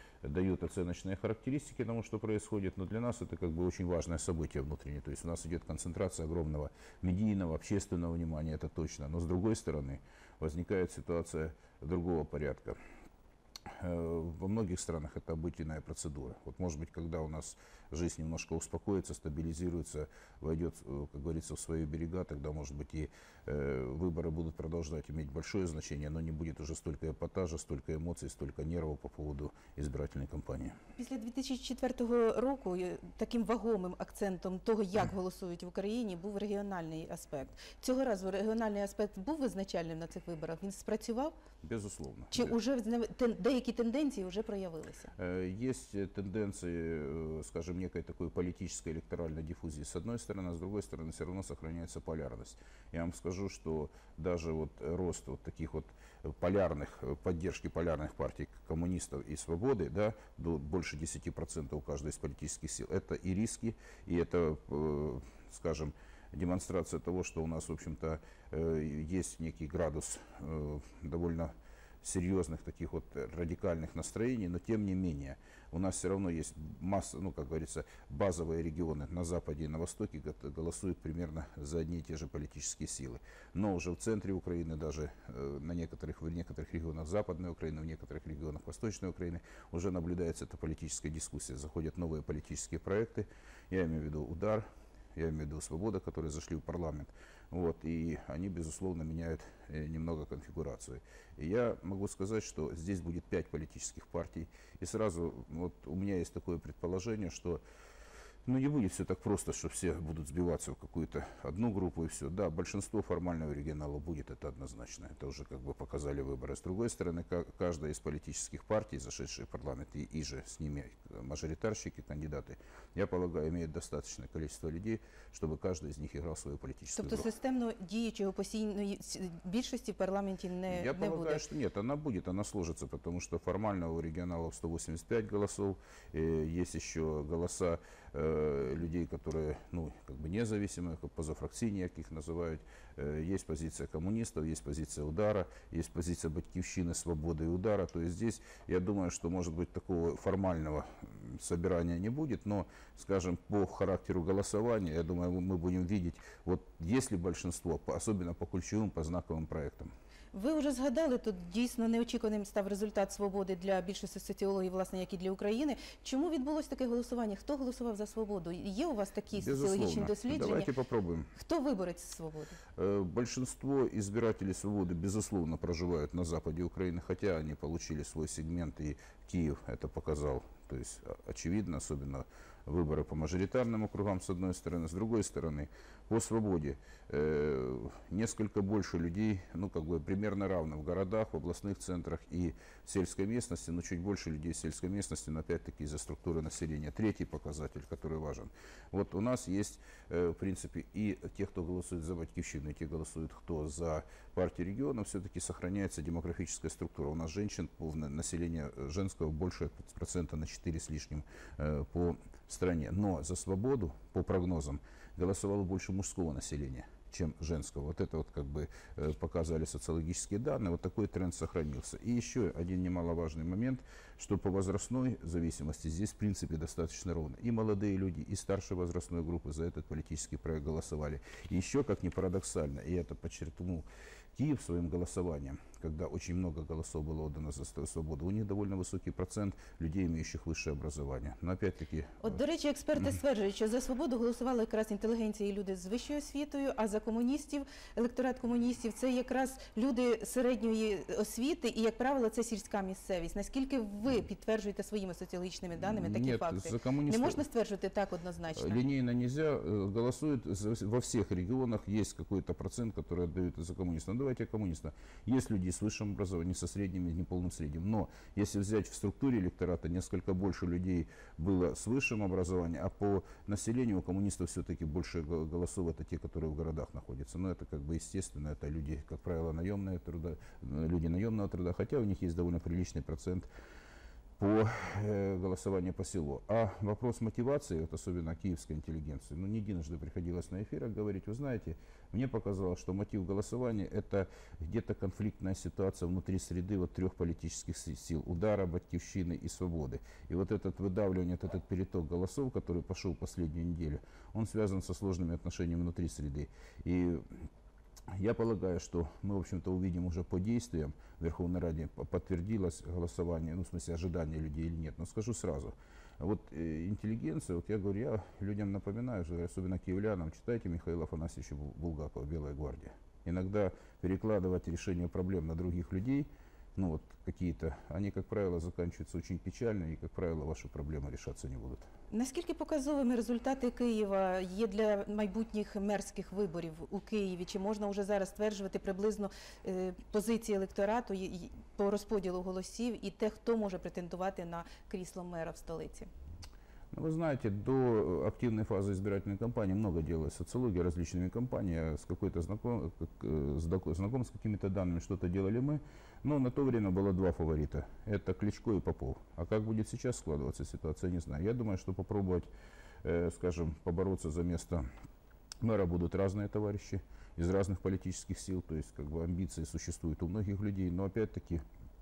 дают оценочные характеристики тому, что происходит, но для нас это как бы очень важное событие внутреннее. То есть у нас идет концентрация огромного медийного, общественного внимания, это точно. Но с другой стороны, возникает ситуация другого порядка. Э, Во многих странах это обыденная процедура. Вот может быть, когда у нас жизнь немножко успокоится, стабилизируется, войдет, э, как говорится, в свои берега, тогда, может быть, и э, выборы будут продолжать иметь большое значение, но не будет уже столько эпатажа, столько емоцій, столько нервів по поводу избирательной кампанії після 2004 року е, таким вагомим акцентом того, як голосують в Україні, був регіональний аспект. Цього разу регіональний аспект був визначальним на цих виборах. Він спрацював безусловно. Чи Без... уже деякі тенденції вже проявилися? Е, є тенденції, е, скажімо, скажем, некой такой политической электоральной диффузии с одной стороны, а с другой стороны все равно сохраняется полярность. Я вам скажу, что даже вот рост вот таких вот полярных, поддержки полярных партий коммунистов и свободы, да, до больше 10% у каждой из политических сил, это и риски, и это, э, скажем, демонстрация того, что у нас, в общем-то, э, есть некий градус э, довольно серьезных таких вот э, радикальных настроений, но тем не менее у нас все равно есть масса, ну, как говорится, базовые регионы на Западе и на Востоке голосуют примерно за одни и те же политические силы. Но уже в центре Украины, даже э, на некоторых, в некоторых регионах Западной Украины, в некоторых регионах Восточной Украины уже наблюдается эта политическая дискуссия. Заходят новые политические проекты, я имею в виду «Удар», я имею в виду «Свобода», которые зашли в парламент. Вот, и они, безусловно, меняют э, немного конфигурацию. И я могу сказать, что здесь будет пять политических партий. И сразу вот у меня есть такое предположение, что но не будет все так просто, что все будут сбиваться в какую-то одну группу и все. Да, большинство формального оригинала будет, это однозначно. Это уже как бы показали выборы. С другой стороны, каждая из политических партий, зашедшие в парламент, и, и же с ними э, мажоритарщики, кандидаты, я полагаю, имеют достаточное количество людей, чтобы каждый из них играл свою политическую тобто, группу. системно діючого постійної ну, більшості в парламенті не, я не полагаю, буде? Я что нет, она будет, она сложится, потому что формально у регионалов 185 голосов, э, есть еще голоса Э, людей, которые ну, как бы независимые, как позафракцийные, как их называют. Э, есть позиция коммунистов, есть позиция удара, есть позиция батькивщины, свободы и удара. То есть здесь, я думаю, что, может быть, такого формального собирания не будет, но, скажем, по характеру голосования, я думаю, мы будем видеть, вот есть ли большинство, особенно по ключевым, по знаковым проектам. Ви вже згадали, тут дійсно неочікуваним став результат свободи для більшості соціологів, власне, як і для України. Чому відбулось таке голосування? Хто голосував за свободу? Є у вас такі соціологічні дослідження? Давайте попробуем. Хто виборець свободи? Е, большинство избирателей свободи безусловно, проживають на западі України, хотя вони отримали свой сегмент, і Київ это показав. То есть, очевидно, особенно выборы по мажоритарным округам, с одной стороны, с другой стороны, по свободе. э, несколько больше людей, ну, как бы примерно равно в городах, в областных центрах и в сельской местности, но чуть больше людей в сельской местности, но опять-таки из-за структуры населения. Третий показатель, который важен. Вот у нас есть, э, в принципе, и те, кто голосует за Батьковщину, и те голосуют, кто за партию региона, все-таки сохраняется демографическая структура. У нас женщин, население э, женского больше процента на 4 с лишним э, по стране. Но за свободу, по прогнозам, голосовало больше мужского населения чем женского. Вот это вот как бы э, показали социологические данные. Вот такой тренд сохранился. И еще один немаловажный момент, что по возрастной зависимости здесь в принципе достаточно ровно. И молодые люди, и старшей возрастной группы за этот политический проект голосовали. И еще, как ни парадоксально, и это подчеркнул Киев своим голосованием, когда очень много голосов было отдано за свободу, у них довольно високий процент людей, имеющих высше образування. Ну, опять-таки... От, э, до речі, експерти стверджують, що за свободу голосували якраз інтелігенція і люди з вищою освітою, а за комуністів, електорат комуністів, це якраз люди середньої освіти, і, як правило, це сільська місцевість. Наскільки ви підтверджуєте своїми соціологічними даними такі Нет, факти? За коммунист... Не можна стверджувати так однозначно? Лінійно нельзя. Е, голосують во всіх регіонах, Є то процент, який віддають за комуністів. Ну, Давайте коммунистов. Есть люди с высшим образованием, со средним и неполным средним. Но если взять в структуре электората, несколько больше людей было с высшим образованием, а по населению у коммунистов все-таки больше го- голосов это те, которые в городах находятся. Но это как бы естественно, это люди, как правило, наемные труда, люди наемного труда, хотя у них есть довольно приличный процент по э, голосованию по селу. А вопрос мотивации, вот особенно киевской интеллигенции, ну не единожды приходилось на эфирах говорить, вы знаете, мне показалось, что мотив голосования это где-то конфликтная ситуация внутри среды вот трех политических си- сил, удара, батьковщины и свободы. И вот этот выдавливание, вот этот переток голосов, который пошел последнюю неделю, он связан со сложными отношениями внутри среды. И я полагаю, что мы, в общем-то, увидим уже по действиям в Верховной Раде, по- подтвердилось голосование, ну, в смысле, ожидания людей или нет. Но скажу сразу, вот э, интеллигенция, вот я говорю, я людям напоминаю, особенно киевлянам, читайте Михаила Афанасьевича Бу- Булгакова «Белая гвардия». Иногда перекладывать решение проблем на других людей, ну вот какие-то, они, как правило, заканчиваются очень печально, и, как правило, ваши проблемы решаться не будут. Наскільки показовими результати Києва є для майбутніх мерських виборів у Києві? Чи можна вже зараз стверджувати приблизно е, позиції електорату по розподілу голосів і те, хто може претендувати на крісло мера в столиці? Вы знаете, до э, активной фазы избирательной кампании много делалось социологии различными компаниями, с какой-то знаком, э, доко- знаком с какими-то данными, что-то делали мы. Но на то время было два фаворита. Это Кличко и Попов. А как будет сейчас складываться ситуация, не знаю. Я думаю, что попробовать, э, скажем, побороться за место мэра будут разные товарищи из разных политических сил. То есть, как бы амбиции существуют у многих людей. Но опять-таки,